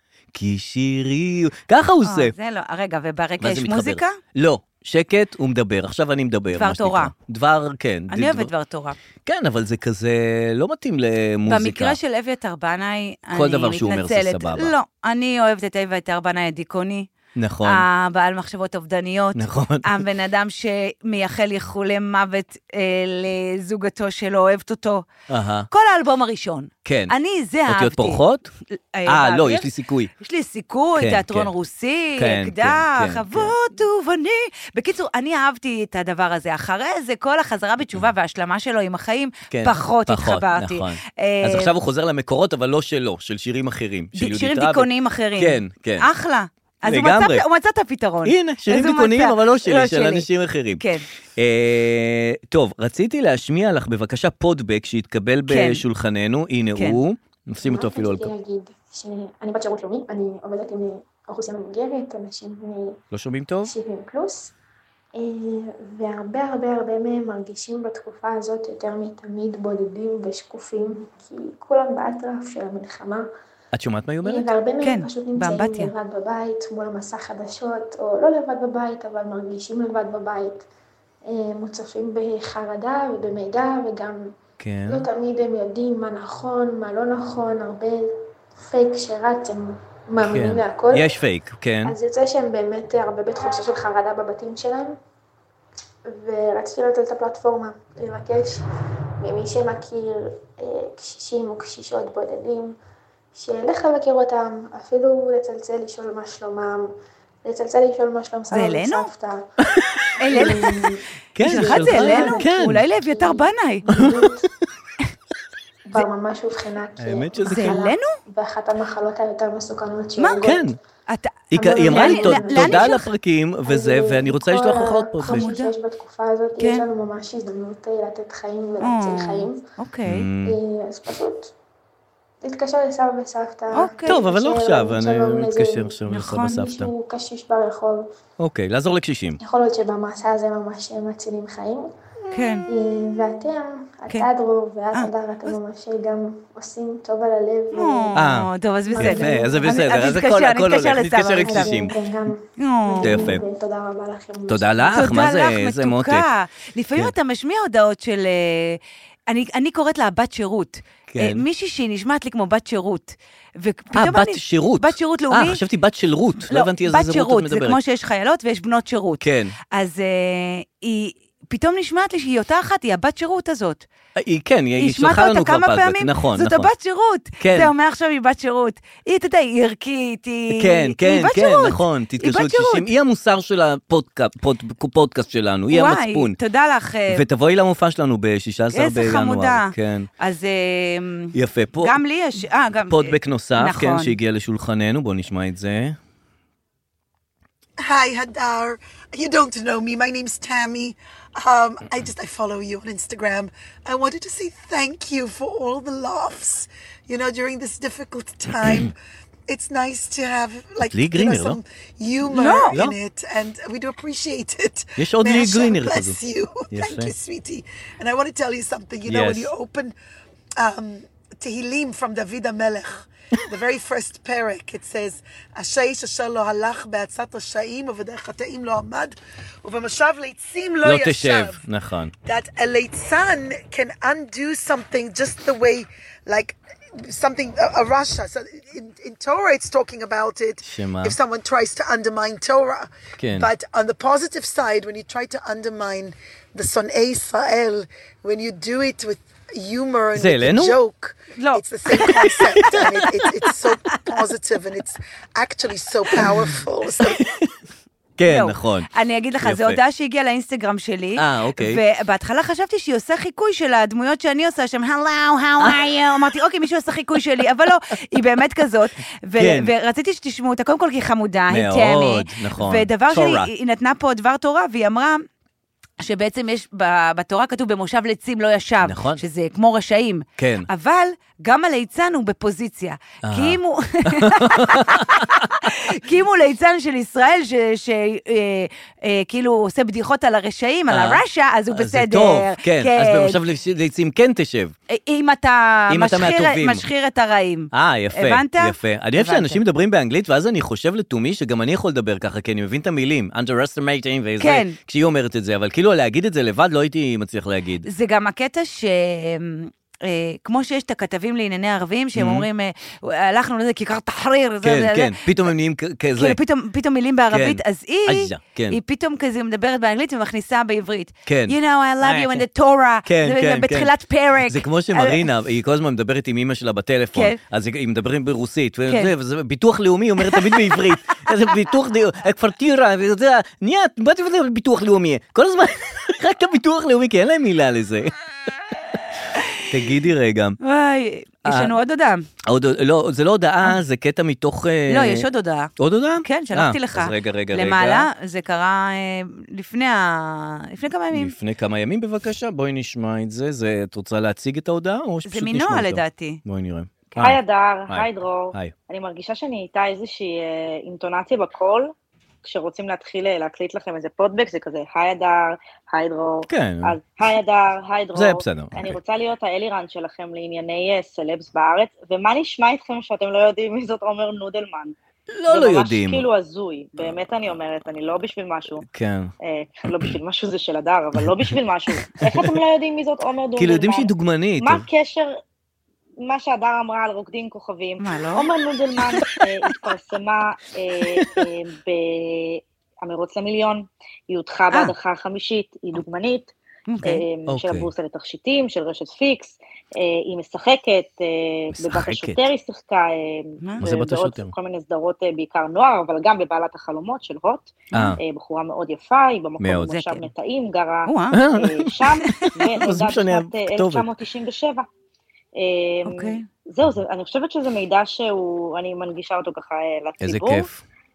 כי שירי... ככה הוא אה, עושה. זה לא, רגע, וברקע ואז יש זה מתחבר. מוזיקה? לא, שקט, הוא מדבר. עכשיו אני מדבר, דבר מה שנקרא. תורה. דבר, כן. אני אוהבת דבר תורה. כן, אבל זה כזה לא מתאים למוזיקה. במקרה של אביתר בנאי, אני מתנצלת. כל דבר שהוא אומר זה סבבה. לא, אני אוהבת את אביתר בנאי הדיכאוני, נכון, אה, הבעל מחשבות אובדניות. נכון. הבן אדם שמייחל איחולי מוות אה, לזוגתו שלא אוהבת אותו. אהה, כל האלבום הראשון. אה. כן. אני, זה אהבתי. אותיות פורחות? אה, לא, יש לי סיכוי. יש לי סיכוי, כן, תיאטרון כן. רוסי, כן, כן, אקדח, כן, אבות ובני. בקיצור, אני אהבתי את הדבר הזה. אחרי זה, כל החזרה בתשובה וההשלמה שלו עם החיים, כן, פחות התחברתי. נכון. אה, אז עכשיו הוא חוזר למקורות, אבל לא שלו, של שירים אחרים. של ד- יהודית שירים רביץ. דיכאוניים אחרים. כן, כן. אחלה. אז הוא לגמרי. מצא- הוא מצא את הפתרון. הנה, שירים אז הוא דיכאוניים, מצא. אבל לא שלי, נכון. לא של שלי. אנשים אחרים. כן. אה, טוב, רציתי להשמיע לך בבקשה פודבק שהתקבל כן. בשולחננו, הנה כן. הוא. נשים אותו אפילו על רציתי כפ... להגיד שאני בת שירות לאומי, אני עובדת עם אוכלוסייה מבוגרת, אנשים לא שומעים טוב? מ-70 פלוס, אה, והרבה הרבה הרבה מהם מרגישים בתקופה הזאת יותר מתמיד בודדים ושקופים, כי כולם באטרף של המלחמה, את שומעת מה היא אומרת? והרבה מהם כן, פשוט נמצאים באמבטיה. לבד בבית, מול מסך חדשות, או לא לבד בבית, אבל מרגישים לבד בבית. אה, מוצפים בחרדה ובמידע, וגם כן. לא תמיד הם יודעים מה נכון, מה לא נכון, הרבה פייק שרץ, הם כן. מאמינים להכל. יש פייק, כן. אז יוצא שהם באמת אה, הרבה בתחושה של חרדה בבתים שלהם, ורציתי לתת את הפלטפורמה, לבקש ממי שמכיר אה, קשישים או קשישות בודדים, שילך לבקר אותם, אפילו לצלצל לשאול מה שלומם, לצלצל לשאול מה שלום סבא אלינו? וסבתא. אלינו? כן, שלך את זה שלך, אלינו? כן. אולי לאביתר בנאי. כבר ממש אובחנה כ... האמת שזה זה כן. אלינו? ואחת המחלות היותר מסוכנות מה? שהורגות. כן. אתה... היא כ- היא אמרה לי לאן- "תוד- לאן- לאן תודה יש על לך- הפרקים וזה, אז, ואני רוצה לשלוח לך עוד אוקיי. כל פרק. החמוד שיש בתקופה הזאת, כן. יש לנו ממש הזדמנות אה, לתת חיים אה. ולהציל חיים. אה, אוקיי. Mm. אה, אז פשוט להתקשר לסבא וסבתא. אוקיי. טוב, אבל לא להתקשר- עכשיו, למצוא לו אני איזה מתקשר עכשיו לסבא נכון, סבתא. מישהו קשיש ברחוב. אוקיי, לעזור לקשישים. יכול להיות שבמעשה הזה ממש אה, מצילים חיים. Mm. כן. אה, ואתם, כן. אתה דרור ואת אה, הדר, אתם ממש גם עושים טוב על הלב. אה, או, טוב, אז בסדר. יפה, אז זה אני- בסדר, אני אז הכל- אתקשר, אני הכל הולך, אתקשר לסבא נתקשר וסבתא. לקשישים. ואתם גם או. מדהים, יפה. ותודה רבה לכם. תודה לך, מה זה, איזה מותק. תודה לך, מתוקה. לפעמים כן. אתה משמיע הודעות של... אה, אני, אני קוראת לה בת שירות. כן. אה, מישהי שהיא נשמעת לי כמו בת שירות. ופתאום אה, בת אני- שירות. בת שירות לאומי. אה, חשבתי בת של רות, לא הבנתי איזה בת זרות את שירות, זה מדברת. כמו שיש חיילות ויש בנות שירות. כן. אז אה, היא פתאום נשמעת לי שהיא אותה אחת, היא הבת שירות הזאת. היא כן, היא היא שמעת שלחה לנו אותה כבר כמה פאזבק, פעמים, נכון, זאת נכון. הבת שירות. כן. זהו, מעכשיו היא בת שירות. היא, אתה יודע, היא ערכית, היא... כן, היא כן, בת כן, שירות. נכון, היא תתקשרו בת את שירות. 60. היא המוסר של הפודקאסט פודקאסט שלנו, היא המצפון. וואי, תודה לך. אה, ותבואי למופע שלנו ב-16 בינואר. איזה חמודה. כן. אז אה, יפה, פה גם לי יש, אה, גם... פודבק נוסף, כן, נכון. שהגיע לשולחננו, בואו נשמע את זה. Hi, Hadar. You don't know me. My name's Tammy. Um, I just I follow you on Instagram. I wanted to say thank you for all the laughs. You know, during this difficult time, it's nice to have like Lee you know, Greener, no? some humor No. in No. it, and we do appreciate it. יש עוד May לי Hashem גרינר bless כזו. you. יפה. Thank you, sweetie. And I want to tell you something. You know, when Yes. you open um, Tehillim from David Amelech, the very first parak, it says, "אשר איש אשר לא הלך בעצת רשעים ובדרך חטאים לא עמד, ובמשב ליצים לא לא ישב." תשב, נכון. That a leitzan can undo something just the way, like something a, a rasha. So in, in Torah, it's talking about it. Shema. If someone tries to undermine Torah, Ken. but on the positive side, when you try to undermine the Sonei Israel, when you do it with humor and זה with a אלינו? joke, לא. it's the same concept. and it, it, it's so positive and it's actually so powerful. So כן, זהו. נכון. אני אגיד לך, יפה. זו הודעה שהגיעה לאינסטגרם שלי. אה, אוקיי. ובהתחלה חשבתי שהיא עושה חיקוי של הדמויות שאני עושה שם, הלו, how are אה. you? אמרתי, אוקיי, מישהו עושה חיקוי שלי, אבל לא, היא באמת כזאת. ו- כן. ורציתי שתשמעו אותה, קודם כל כי היא חמודה, היא מאוד, תמי. נכון. ודבר שני, תורה. היא נתנה פה דבר תורה, והיא אמרה... שבעצם יש, ב- בתורה כתוב במושב לצים לא ישב. נכון. שזה כמו רשעים. כן. אבל גם הליצן הוא בפוזיציה. אהה. כי אם הוא... כי אם הוא ליצן של ישראל, שכאילו אה, כאילו עושה בדיחות על הרשעים, על אה. הרשע, אז הוא אז בסדר. זה טוב, כן. אז במושב לש- לעצים כן תשב. אם אתה אם אתה משחיר- מהטובים. משחיר את הרעים. אה, יפה. הבנת? יפה. אני אוהב הבנתם. שאנשים מדברים באנגלית, ואז אני חושב לתומי שגם אני יכול לדבר ככה, כי אני מבין את המילים. underestimating וזה, כן. כשהיא אומרת את זה, אבל כאילו להגיד את זה לבד לא הייתי מצליח להגיד. זה גם הקטע ש... אה, כמו שיש את הכתבים לענייני ערבים, שהם Mhm. אומרים, אה, הלכנו לזה כיכר תחריר, זה, כן, זה, כן, זה. פתאום הם נהיים כ- כזה. כאילו פתאום, פתאום מילים בערבית, כן. אז היא, עזה, כן. היא פתאום כזה מדברת באנגלית ומכניסה בעברית. כן. You know, I love אה, you in כן. the Torah. כן, זה כן, בתחילת כן. פרק. זה כמו שמרינה, היא כל הזמן מדברת עם אימא שלה בטלפון, אוקיי. כן. אז היא היא מדברת ברוסית, כן. וזה, וזה ביטוח לאומי, היא אומרת תמיד בעברית, איזה ביטוח, די- קוורטירה, וזה, נהיה, באתי וזה ביטוח לאומי, כל הזמן, רק את הביטוח לאומי, כי אין להם מילה לזה. תגידי רגע, וואי, יש אה. לנו עוד הודעה. עוד, לא, זה לא הודעה, זה קטע מתוך... אה, לא, יש עוד הודעה. עוד הודעה? כן, שלחתי אה, לך. אז רגע, רגע, רגע. למעלה, זה קרה אה, לפני ה- לפני כמה ימים. לפני כמה ימים בבקשה, בואי נשמע את זה. זה, את רוצה להציג את ההודעה או שפשוט נשמע אותה? מנועה, לדעתי. בואי נראה. היי אדר, כן. היי. היי דרור. היי. אני מרגישה שנהייתה איזושהי אה, אינטונציה בקול, כשרוצים להתחיל אה, להקליט לכם איזה פודבק, זה כזה היי אדר, היי דרור. כן. אז היי אדר, היי דרור. זה בסדר, אני אוקיי. רוצה להיות האלירן שלכם לענייני אה, סלבס בארץ, ומה נשמע איתכם שאתם לא יודעים מי זאת עומר נודלמן? לא, לא זה יודעים. ממש כאילו הזוי, באמת אני אומרת, אני לא בשביל משהו. כן. אה, לא בשביל משהו זה של הדר, אבל לא בשביל משהו. איך אתם לא יודעים מי זאת עומר נודלמן? כאילו יודעים שהיא דוגמנית. מה אבל- הקשר, מה שהדר אמרה על רוקדים כוכבים? מה, לא? עומר נודלמן אה, התפרסמה אה, אה, ב"המרוץ למיליון", היא הודחה אה. בהדחה החמישית, היא דוגמנית. אוקיי. אה, של אוקיי. הבורסה לתכשיטים, של רשת פיקס, אה, היא משחקת, אה, בבת משחקת. השוטר היא שיחקה, אה, מה? מה זה בת ובעוד השוטר? כל מיני סדרות אה, בעיקר נוער, אבל גם בבעלת החלומות של הוט, אה. אה, בחורה מאוד יפה, היא במקום מאוד. זה מושב כן. נטעים, גרה או-אה. אה, שם, אז ונולדה משנה בשנת אה, הכתובת. 1997. אה, אוקיי. אוקיי. זהו, זה- אני חושבת שזה מידע שהוא, אני מנגישה אותו ככה אה, איזה לציבור. כיף.